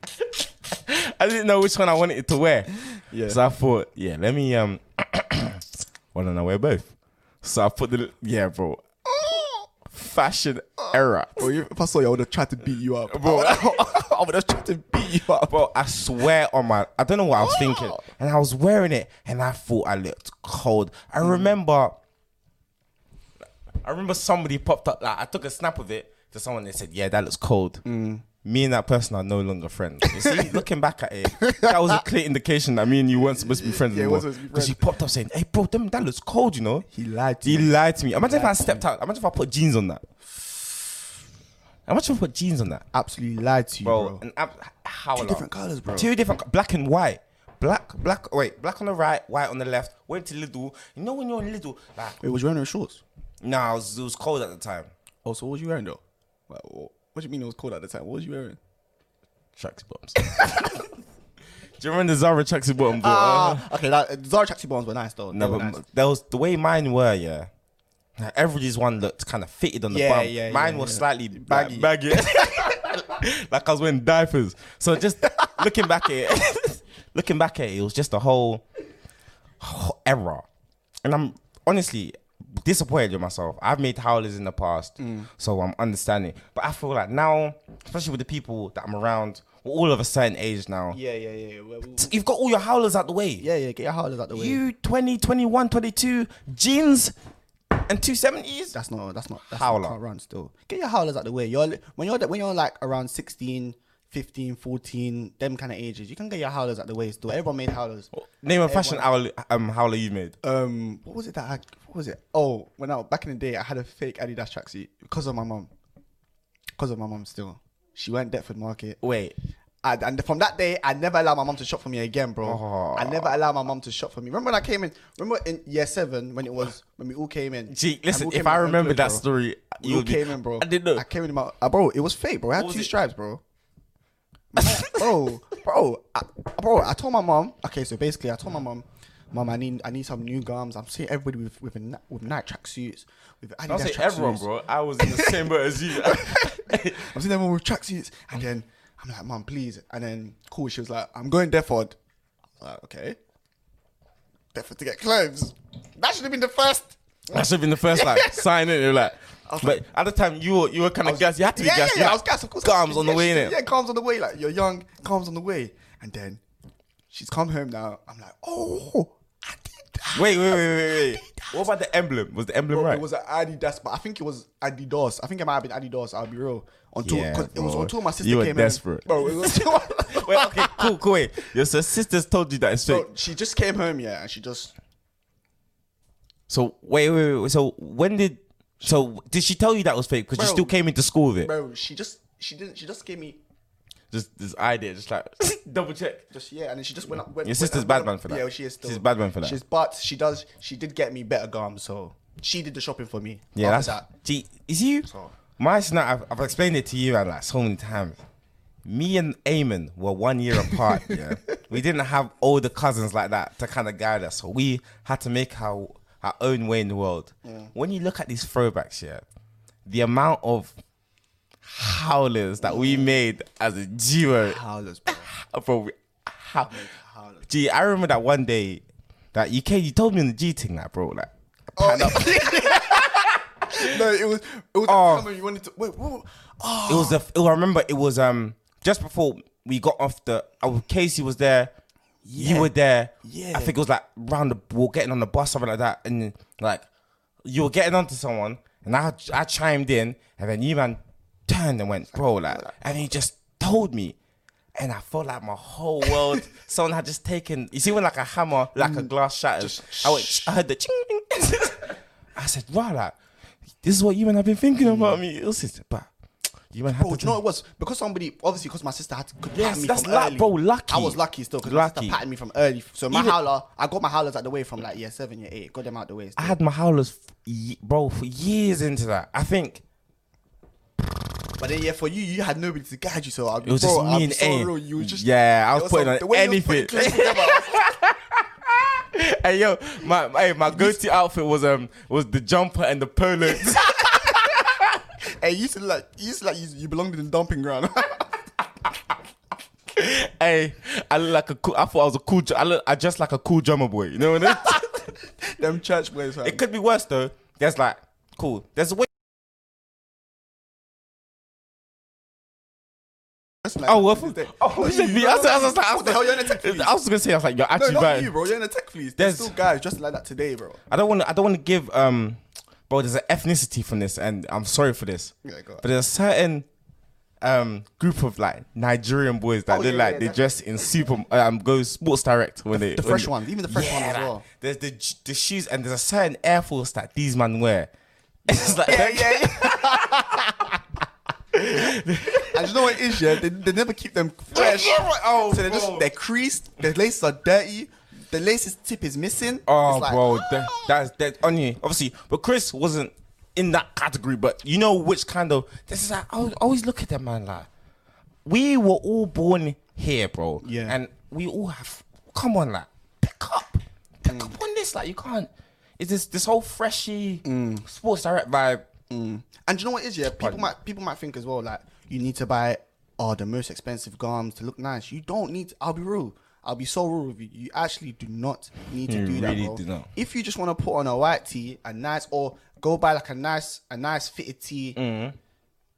I didn't know which one I wanted to wear. Yeah. So I thought, yeah, let me um why don't I wear both? So I put the yeah, bro. Fashion error. Bro, you- if I saw you, I would have tried to beat you up. Bro, I would have tried to beat you up. Bro, I swear on my I don't know what I was thinking. And I was wearing it and I thought I looked cold. I Mm. remember I remember somebody popped up like I took a snap of it to someone and they said, Yeah, that looks cold. Mm. Me and that person are no longer friends. You see, looking back at it, that was a clear indication that me and you weren't supposed to be friends Yeah, anymore. weren't supposed to be Because he popped up saying, Hey bro, them, that looks cold, you know? He lied to He you. lied to me. Imagine if I stepped out. Imagine if I put jeans on that. Imagine if I put jeans on that, Absolutely lied to you, bro. bro. And I'm, how Two different colours, bro. Two different co- black and white. Black, black. Wait, black on the right, white on the left. Went to Lidl. You know when you're in Lidl, like Wait, was you wearing those shorts? nah, it was, it was cold at the time. Oh, so what was you wearing though? Like, wha- what, do you mean it was cold at the time? What was you wearing? Traxy bottoms. Do you remember the Zara traxy bottom? bro? Ah, okay. That, Zara tracksuit bottoms were nice though. They No, were but nice. m- there was the way mine were, yeah. Like, everybody's one looked kind of fitted on the Yeah, bum. yeah, mine yeah, was yeah. slightly baggy, Baggy. baggy. like I was wearing diapers. So just looking back at it, looking back at it, it was just a whole, whole error. And I'm honestly disappointed with myself. I've made howlers in the past, Mm. so I'm understanding. But I feel like now, especially with the people that I'm around, we're all of a certain age now. yeah, yeah, yeah. Well, well, You've got all your howlers out the way. Yeah, yeah. Get your howlers out the way. You 20, 21, 22, jeans and 270s? that's not. That's not. That's Howler. Not can't run still. Get your howlers out the way. You're li- when you're the- when you're like around 16, 15, 14, them kind of ages. You can get your howlers out the way still. Everyone made howlers. Name a fashion hourly, um, howler you made. um what was it that I what was it? Oh, when I back in the day I had a fake Adidas tracksuit because of my mum. Because of my mum still. She went Deptford Market. Wait. And, and from that day, I never allowed my mum to shop for me again, bro. Oh. I never allowed my mum to shop for me. Remember when I came in? Remember in year seven when it was when we all came in. Gee, And we listen, all came if in I our own remember that clothes, bro. story, we all would be- came in, bro. I didn't know. I came in, my, uh, bro. It was fake, bro. I had was two it? stripes, bro. My man- bro, bro, I, bro. I told my mom. Okay, so basically, I told my mom, mom, I need, I need some new gums. I'm seeing everybody with with a, na- with night tracksuits, with Adidas I'll say tracksuits. everyone, bro. I was in the same boat as you. I'm seeing everyone with tracksuits, and then I'm like, mom, please. And then cool, she was like, I'm going Deford. I was like, okay, Deford to get clothes. That should have been the first. that should have been the first like sign in. You're like, but at the time you were you were kind of gas. You had to be yeah, gas. Yeah, yeah, I was gassed, of course. Gums on the Yeah, way she- in. Yeah, calms on the way. Like you're young, calms on the way. And then she's come home now. I'm like, oh, I did that. Wait, wait, wait, wait, wait. What about the emblem? Was the emblem Bro, right? It was an Adidas, but I think it was Adidas. I think it might have been Adidas. I'll be real. Until Yeah, cause it was bro. until my sister You were came desperate. home. Bro, it was wait, okay, cool, cool. Wait, your s- sisters told you that it's fake. bro, she just came home, yeah, and she just So wait, wait, wait. So when did? So did she tell you that was fake? Because you Bro. still came into school with it. bro, she just she didn't she just gave me just this idea, just like double check. just yeah, and then she just went up. Went, Your went sister's up- bad went man up- for that. Yeah, she is still. She's bad man for that. She's but she does she did get me better gums, so she did the shopping for me. Yeah, after that's Gee, is you? So- My snap. I've, I've explained it to you and like so many times. Me and Eamon were one year apart. Yeah, we didn't have older cousins like that to kind of guide us, so we had to make our our own way in the world. When you look at these throwbacks, yeah, the amount of howlers that we made as a duo, Howlers, bro. bro, we- how- Howlers. G, I remember that one day that you came, you told me on the G thing that, bro. Like, Oh, no, it was it was Oh. that time when you wanted to wait. What, oh, it was a, oh, I remember it was um just before we got off the. Oh, Casey was there. You were there. Yeah. I think it was like round the. We were getting on the bus, something like that, and like you were getting onto someone, and I I chimed in, and then you man turned and went, bro, like, and he just told me. And I felt like my whole world, someone had just taken. You see, when like a hammer, like a glass shatters. I went, I heard the ching. ching. I said, "Wow, like, this is what you man have been thinking about me." It was just, but you man had bro, to do you know what it was because somebody obviously because my sister had could Yes, pat me that's from luck, early. bro, lucky. I was lucky still because my sister Lucky. patted me from early. So my Even- howler, I got my howlers out the way from like year seven, year eight. Got them out the way. I still. had my howlers, f- ye- bro, for years into that. I think But then yeah, for you, you had nobody to guide you. So I, it was bro, just me I'm and so A. real, You was just yeah, I was, there was putting some- on the way you was putting anything. clues together, I was like, hey yo, my hey, my go-to outfit was um was the jumper and the polo. Hey, you used to like you used to like you, you belonged in the dumping ground. hey, I look like a cool. I thought I was a cool. dr- I look, I dressed like a cool drummer boy. You know what I mean? them church boys. fam. It could be worse though. There's like cool. There's a way. That's like- Oh, well, this is the- oh, Not it should you, be. bro. I was, I was like, I was what the hell? You're in a like- tech fleet. I was gonna say, I was like, you're No, actually not bad. you, bro. You're in a tech fleet. There's, There's- still guys just like that today, bro. I don't want to. I don't want to give. Um, bro, there's an ethnicity from this, and I'm sorry for this. Yeah, go on. but there's a certain um group of like Nigerian boys that Oh, look yeah, like yeah, they that- dress in super um go Sports Direct when they the when fresh they- ones, even the fresh ones as like, well. There's the j- the shoes, and there's a certain Air Force that these men wear. It's like Yeah, yeah, yeah. and you know what it is, yeah? They, they never keep them fresh. Yeah, right. Oh, so they're bro. just they're creased, their laces are dirty, the laces tip is missing. Oh, It's like, bro, that, that's that on you. Obviously, but Chris wasn't in that category. But you know which kind of this is. Like, I al- always look at that man like we were all born here, bro. Yeah. and we all have. Come on, like pick up, pick Mm. up on this. Like you can't. It's this this whole freshy Mm. sports direct vibe. And do you know what it is, yeah? People might people might think as well, like, you need to buy oh the most expensive garms to look nice. You don't need to, I'll be real. I'll be so real with you. You actually do not need to You do really that. Bro. do not. If you just want to put on a white tee, a nice or go buy like a nice a nice fitted tee, Mm-hmm.